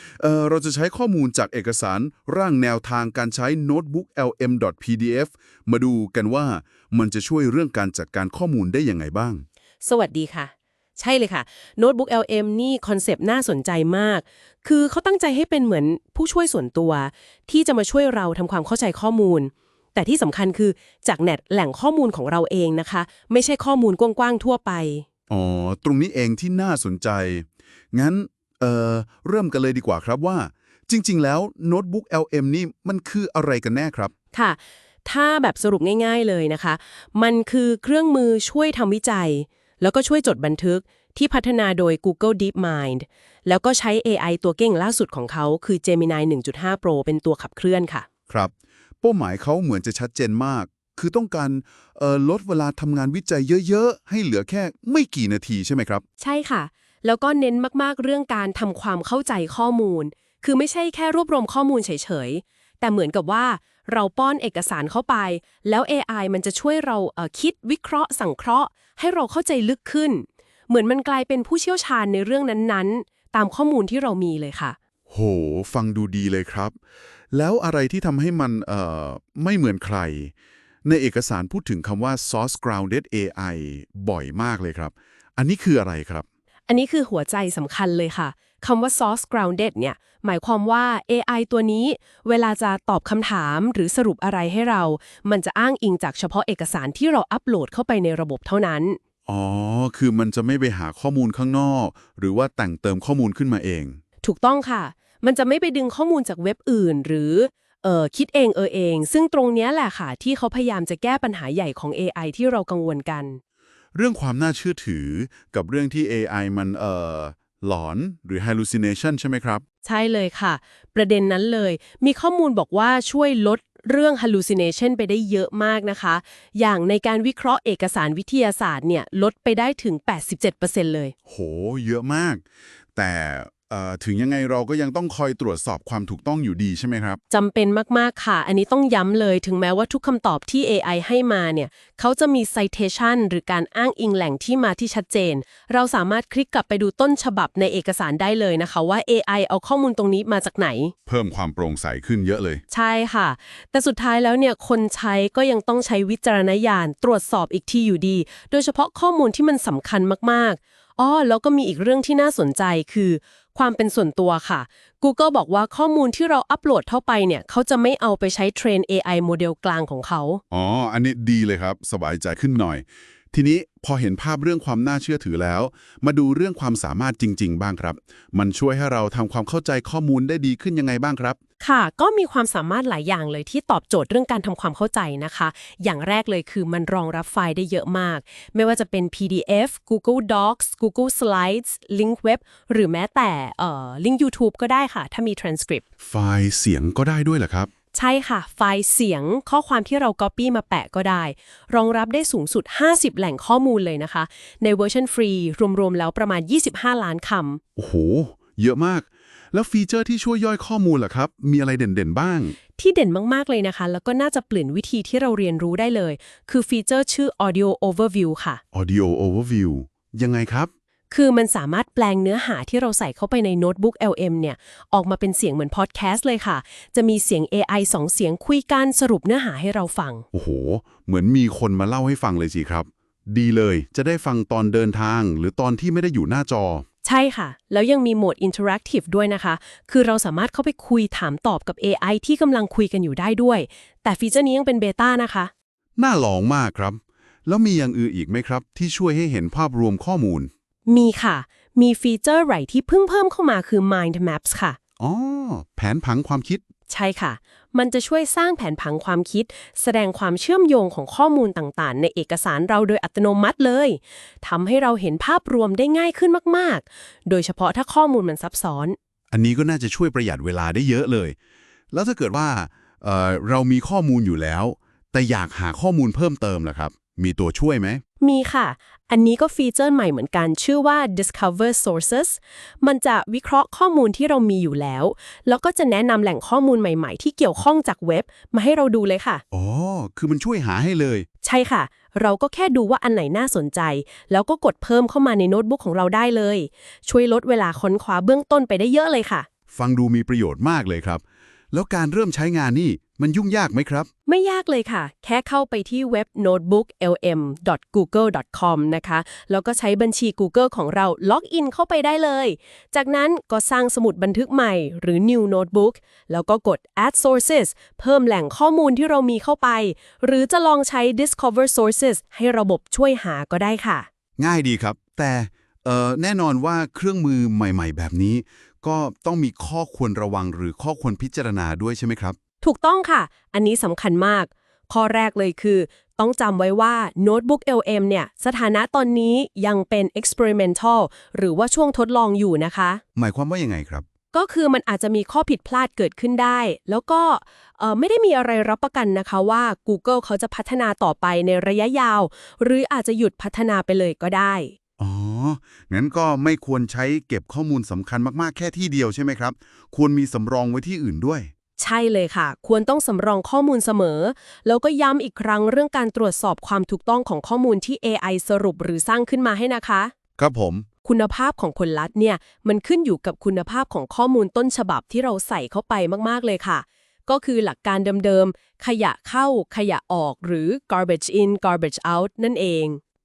เเราจะใช้ข้อมูลจากเอกสารร่างแนวทางการใช้ Notebook LM.pdf มาดูกันว่ามันจะช่วยเรื่องการจัดการข้อมูลได้ยังไงบ้าง สวัสดีค่ะ ใช่เลยค่ะ Notebook LM นี่คอนเซปต์น่าสนใจมาก คือเขาตั้งใจให้เป็นเหมือนผู้ช่วยส่วนตัว ที่จะมาช่วยเราทำความเข้าใจข้อมูล แต่ที่สำคัญคือจากเน็ตแหล่งข้อมูลของเราเองนะคะ ไม่ใช่ข้อมูลกว้างๆทั่วไป อ๋อ ตรงนี้เองที่น่าสนใจ งั้น เอ่อ เริ่มกันเลยดีกว่าครับว่า จริง ๆ แล้ว Notebook LM นี่มันคืออะไรกันแน่ครับ ค่ะ ถ้าแบบสรุปง่าย ๆเลยนะคะ มันคือเครื่องมือช่วยทำวิจัย แล้วก็ช่วยจดบันทึกที่พัฒนาโดย Google DeepMind แล้วก็ใช้ AI ตัวเก่งล่าสุดของเขาคือ Gemini 1.5 Pro เป็นตัวขับเคลื่อนค่ะ ครับ เป้าหมายเขาเหมือนจะชัดเจนมาก คือต้องการลดเวลาทำงานวิจัยเยอะๆ ให้เหลือแค่ไม่กี่นาทีใช่ไหมครับ ใช่ค่ะ แล้วก็เน้นมากๆเรื่องการทำความเข้าใจข้อมูล คือไม่ใช่แค่รวบรวมข้อมูลเฉยๆ แต่เหมือนกับว่าเราป้อนเอกสารเข้าไป แล้ว AI มันจะช่วยเราเคิดวิเคราะห์ สังเคราะห์ ให้เราเข้าใจลึกขึ้น เหมือนมันกลายเป็นผู้เชี่ยวชาญในเรื่องนั้นๆ ตามข้อมูลที่เรามีเลยค่ะ โห ฟังดูดีเลยครับ แล้วอะไรที่ทำให้มันเอ่อไม่เหมือนใคร ในเอกสารพูดถึงคำว่า source grounded AI บ่อยมากเลยครับ อันนี้คืออะไรครับ อันนี้คือหัวใจสำคัญเลยค่ะคำว่า source grounded เนี่ย หมายความว่า AI ตัวนี้ เวลาจะตอบคำถามหรือสรุปอะไรให้เรา มันจะอ้างอิงจากเฉพาะเอกสารที่เราอัปโหลดเข้าไปในระบบเท่านั้น อ๋อ คือมันจะไม่ไปหาข้อมูลข้างนอก หรือว่าแต่งเติมข้อมูลขึ้นมาเอง ถูกต้องค่ะ มันจะไม่ไปดึงข้อมูลจากเว็บอื่น หรือเออคิดเองเออเอง ซึ่งตรงเนี้ยแหละค่ะ ที่เขาพยายามจะแก้ปัญหาใหญ่ของ AI ที่เรากังวลกัน เรื่องความน่าเชื่อถือกับเรื่องที่ AI มันเอ่อหลอนหรือ hallucination ใช่ไหมครับ ใช่เลยค่ะ ประเด็นนั้นเลย มีข้อมูลบอกว่าช่วยลดเรื่อง hallucination ไปได้เยอะมากนะคะ อย่างในการวิเคราะห์เอกสารวิทยาศาสตร์เนี่ยลดไปได้ถึง 87%เลย โห เยอะมาก แต่เอ่อ ถึงยังไงเราก็ยังต้องคอยตรวจสอบความถูกต้องอยู่ดีใช่ไหมครับจำเป็นมาก ๆ ค่ะ อันนี้ต้องย้ำเลยถึงแม้ว่าทุกคำตอบที่ AI ให้มาเนี่ยเขาจะมี citation หรือการอ้างอิงแหล่งที่มาที่ชัดเจน เราสามารถคลิกกลับไปดูต้นฉบับในเอกสารได้เลยนะคะ ว่า AI เอาข้อมูลตรงนี้มาจากไหน เพิ่มความโปร่งใสขึ้นเยอะเลย ใช่ค่ะ แต่สุดท้ายแล้วเนี่ยคนใช้ก็ยังต้องใช้วิจารณญาณตรวจสอบอีกทีอยู่ดี โดยเฉพาะข้อมูลที่มันสำคัญมากๆ อ้อแล้วก็มีอีกเรื่องที่น่าสนใจคือ ความเป็นส่วนตัวค่ะ Google บอกว่าข้อมูลที่เราอัปโหลดเข้าไปเนี่ย เขาจะไม่เอาไปใช้เทรน AI โมเดลกลางของเขา อ๋อ อันนี้ดีเลยครับ สบายใจขึ้นหน่อย ทีนี้พอเห็นภาพเรื่องความน่าเชื่อถือแล้ว มาดูเรื่องความสามารถจริง ๆ บ้างครับ มันช่วยให้เราทำความเข้าใจข้อมูลได้ดีขึ้นยังไงบ้างครับ ค่ะ ก็มีความสามารถหลายอย่างเลยที่ตอบโจทย์เรื่องการทำความเข้าใจนะคะ อย่างแรกเลยคือมันรองรับไฟล์ได้เยอะมาก ไม่ว่าจะเป็น PDF Google Docs Google Slides ลิงก์เว็บหรือแม้แต่เอ่อลิงก์ YouTube ก็ได้ค่ะ ถ้ามี transcript ไฟล์เสียงก็ได้ด้วยเหรอครับ ใช่ค่ะ ไฟล์เสียงข้อความที่เรา Copy มาแปะก็ได้ รองรับได้สูงสุด 50 แหล่งข้อมูลเลยนะคะ ในเวอร์ชันฟรี รวมๆ แล้วประมาณ 25 ล้านคำโอ้โห เยอะมาก แล้วฟีเจอร์ที่ช่วยย่อยข้อมูลล่ะครับ มีอะไรเด่นๆบ้าง ที่เด่นมากๆเลยนะคะ แล้วก็น่าจะเปลี่ยนวิธีที่เราเรียนรู้ได้เลย คือฟีเจอร์ชื่อ Audio Overview ค่ะ Audio Overview ยังไงครับ คือมันสามารถแปลงเนื้อหาที่เราใส่เข้าไปในโน้ตบุ๊ก LM เนี่ย ออกมาเป็นเสียงเหมือนพอดแคสต์เลยค่ะ จะมีเสียง AI สองเสียงคุยกันสรุปเนื้อหาให้เราฟัง โอ้โห เหมือนมีคนมาเล่าให้ฟังเลยสิครับ ดีเลย จะได้ฟังตอนเดินทาง หรือตอนที่ไม่ได้อยู่หน้าจอ ใช่ค่ะ แล้วยังมีโหมด Interactive ด้วยนะคะ คือเราสามารถเข้าไปคุยถามตอบกับ AI ที่กำลังคุยกันอยู่ได้ด้วย แต่ฟีเจอร์นี้ยังเป็นเบต้านะคะ น่าลองมากครับ แล้วมีอย่างอื่นอีกไหมครับ ที่ช่วยให้เห็นภาพรวมข้อมูล มีค่ะ มีฟีเจอร์ใหม่ที่เพิ่งเพิ่มเข้ามาคือ Mind Maps ค่ะ อ๋อ แผนผังความคิด ใช่ค่ะ มันจะช่วยสร้างแผนผังความคิด แสดงความเชื่อมโยงของข้อมูลต่างๆ ในเอกสารเราโดยอัตโนมัติเลยทำให้เราเห็นภาพรวมได้ง่ายขึ้นมากๆ โดยเฉพาะถ้าข้อมูลมันซับซ้อน อันนี้ก็น่าจะช่วยประหยัดเวลาได้เยอะเลย แล้วถ้าเกิดว่าเอ่อเรามีข้อมูลอยู่แล้ว แต่อยากหาข้อมูลเพิ่มเติมล่ะครับ มีตัวช่วยไหม มีค่ะ อันนี้ก็ฟีเจอร์ใหม่เหมือนกัน ชื่อว่า discover sources มันจะวิเคราะห์ข้อมูลที่เรามีอยู่แล้ว แล้วก็จะแนะนำแหล่งข้อมูลใหม่ๆ ที่เกี่ยวข้องจากเว็บ มาให้เราดูเลยค่ะ อ๋อ คือมันช่วยหาให้เลย ใช่ค่ะ เราก็แค่ดูว่าอันไหนน่าสนใจ แล้วก็กดเพิ่มเข้ามาในโน้ตบุ๊กของเราได้เลย ช่วยลดเวลาค้นคว้าเบื้องต้นไปได้เยอะเลยค่ะ ฟังดูมีประโยชน์มากเลยครับ แล้วการเริ่มใช้งานนี่ มันยุ่งยากไหมครับ ไม่ยากเลยค่ะ แค่เข้าไปที่เว็บ notebooklm.google.com นะคะ แล้วก็ใช้บัญชี Google ของเราล็อกอินเข้าไปได้เลย จากนั้นก็สร้างสมุดบันทึกใหม่หรือ new notebook แล้วก็กด add sources เพิ่มแหล่งข้อมูลที่เรามีเข้าไป หรือจะลองใช้ discover sources ให้ระบบช่วยหาก็ได้ค่ะ ง่ายดีครับ แต่เอ่อแน่นอนว่าเครื่องมือใหม่ ๆ แบบนี้ ก็ต้องมีข้อควรระวังหรือข้อควรพิจารณาด้วยใช่ไหมครับ ถูกต้องค่ะ อันนี้สำคัญมาก ข้อแรกเลยคือ ต้องจำไว้ว่าโน้ตบุ๊ก LM เนี่ย สถานะตอนนี้ยังเป็น experimental หรือว่าช่วงทดลองอยู่นะคะ หมายความว่ายังไงครับ ก็คือมันอาจจะมีข้อผิดพลาดเกิดขึ้นได้ แล้วก็เอ่อไม่ได้มีอะไรรับประกันนะคะว่า Google เขาจะพัฒนาต่อไปในระยะยาว หรืออาจจะหยุดพัฒนาไปเลยก็ได้อ๋อ งั้นก็ไม่ควรใช้เก็บข้อมูลสำคัญมาก ๆ แค่ที่เดียวใช่ไหมครับ ควรมีสำรองไว้ที่อื่นด้วย ใช่เลยค่ะ ควรต้องสำรองข้อมูลเสมอ แล้วก็ย้ำอีกครั้งเรื่องการตรวจสอบความถูกต้องของข้อมูลที่ AI สรุปหรือสร้างขึ้นมาให้นะคะ ครับผม คุณภาพของคนลัดเนี่ย มันขึ้นอยู่กับคุณภาพของข้อมูลต้นฉบับที่เราใส่เข้าไปมาก ๆ เลยค่ะ ก็คือหลักการเดิมๆ ขยะเข้า ขยะออก หรือ garbage in garbage out นั่นเอง